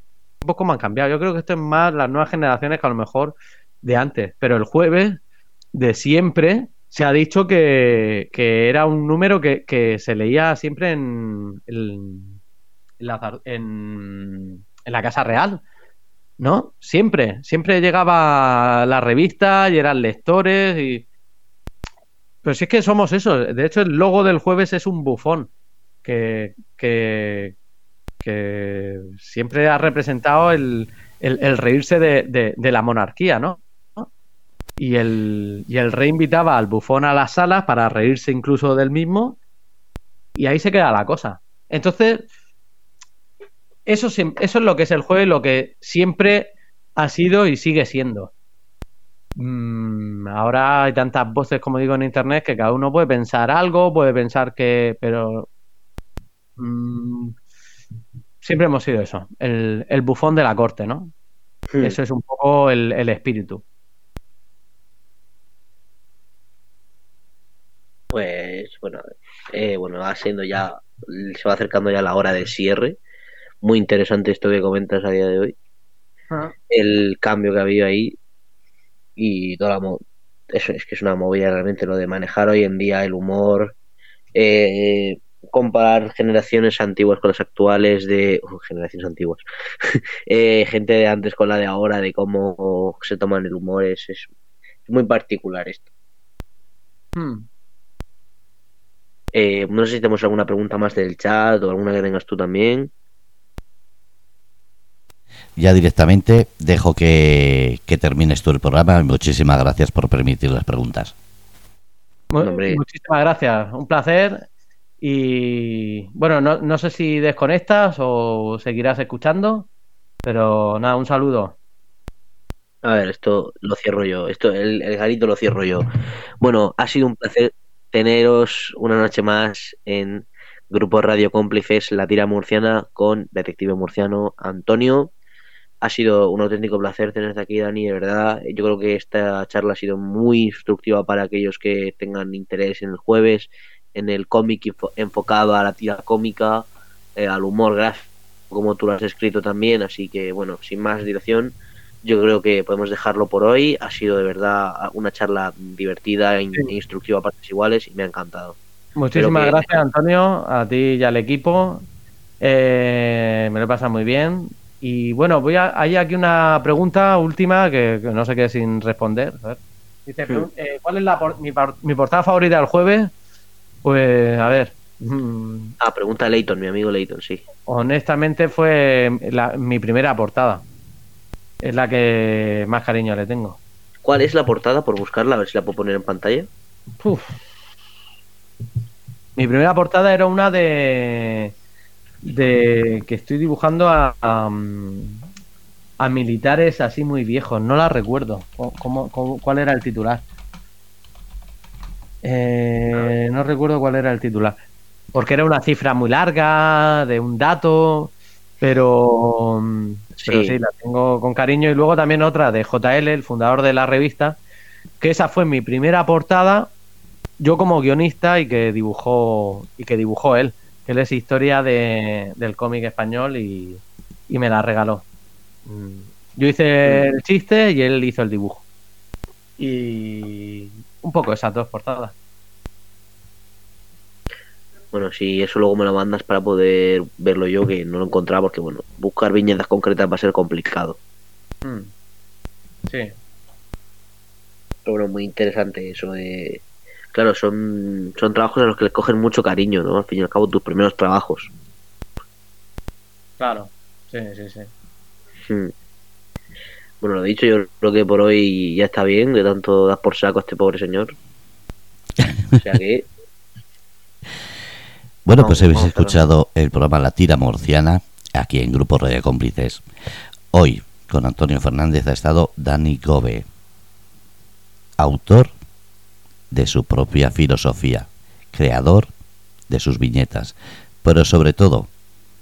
cómo han cambiado. Yo creo que esto es más las nuevas generaciones que a lo mejor de antes. Pero el jueves, de siempre, se ha dicho que, que era un número que, que se leía siempre en, en, en- en la Casa Real. ¿No? Siempre, siempre llegaba la revista y eran lectores y... Pero si es que somos eso. De hecho, el logo del jueves es un bufón que, que, que siempre ha representado el, el- reírse de, de- de la monarquía, ¿no? Y el, y el rey invitaba al bufón a las salas para reírse incluso del mismo y ahí se queda la cosa. Entonces, eso, es lo que es el juego y lo que siempre ha sido y sigue siendo. Mm, ahora hay tantas voces, como digo, en internet que cada uno puede pensar algo, puede pensar que. Pero. mm, siempre hemos sido eso, el, el bufón de la corte, ¿no? Eso es un poco el, espíritu. Pues bueno, eh, bueno, va siendo ya, se va acercando ya la hora de cierre. Muy interesante esto que comentas a día de hoy. Ah. El cambio que ha habido ahí y toda la eso es que es una movida realmente lo de manejar hoy en día el humor, eh, comparar generaciones antiguas con las actuales de generaciones antiguas eh, gente de antes con la de ahora de cómo se toman el humor es, es, muy particular esto hmm. eh, no sé si tenemos alguna pregunta más del chat o alguna que tengas tú también ya directamente dejo que, que termines tú el programa muchísimas gracias por permitir las preguntas muchísimas gracias un placer y bueno, no, no sé si desconectas o seguirás escuchando, pero nada, un saludo. A ver, esto lo cierro yo. Esto, el, el garito lo cierro yo. Bueno, ha sido un placer teneros una noche más en Grupo Radio Cómplices La Tira Murciana con Detective Murciano Antonio. Ha sido un auténtico placer tenerte aquí, Dani, de verdad. Yo creo que esta charla ha sido muy instructiva para aquellos que tengan interés en el jueves en el cómic enfocado a la tira cómica, eh, al humor gráfico, como tú lo has escrito también. Así que, bueno, sin más dilación, yo creo que podemos dejarlo por hoy. Ha sido de verdad una charla divertida e instructiva a partes iguales y me ha encantado. Muchísimas gracias, Antonio, a ti y al equipo. Eh, me lo pasa muy bien. Y bueno, voy a, hay aquí una pregunta última que, no sé qué sin responder. Dice, hmm. eh, ¿cuál es la mi, mi portada favorita del jueves? Pues a ver. Mm, ah, pregunta Leighton, mi amigo Leighton, sí. Honestamente fue mi primera portada. Es la que más cariño le tengo. ¿Cuál es la portada? Por buscarla, a ver si la puedo poner en pantalla. Mi primera portada era una de. De que estoy dibujando a, a, militares así muy viejos. No la recuerdo. ¿Cómo, cuál era el titular? Eh, no recuerdo cuál era el titular. Porque era una cifra muy larga, de un dato, pero, sí. la tengo con cariño. Y luego también otra de JL, el fundador de la revista, que esa fue mi primera portada, yo como guionista y que dibujó, y que dibujó él. Que él es historia de, del cómic español y, y me la regaló. Mm. Yo hice el chiste y él hizo el dibujo. Y un poco esas dos portadas. Bueno, si eso luego me lo mandas para poder verlo yo, que no lo encontraba, porque bueno, buscar viñetas concretas va a ser complicado. Hmm. Sí. Pero bueno, muy interesante eso de... Claro, son, son trabajos a los que le cogen mucho cariño, ¿no? Al fin y al cabo, tus primeros trabajos. Claro, sí, sí, sí. Hmm. Bueno, lo dicho, yo creo que por hoy ya está bien, de tanto das por saco a este pobre señor. O sea que. Bueno, pues habéis escuchado el programa La Tira Morciana aquí en Grupo Radio Cómplices. Hoy, con Antonio Fernández, ha estado Dani Gobe, autor de su propia filosofía, creador de sus viñetas, pero sobre todo,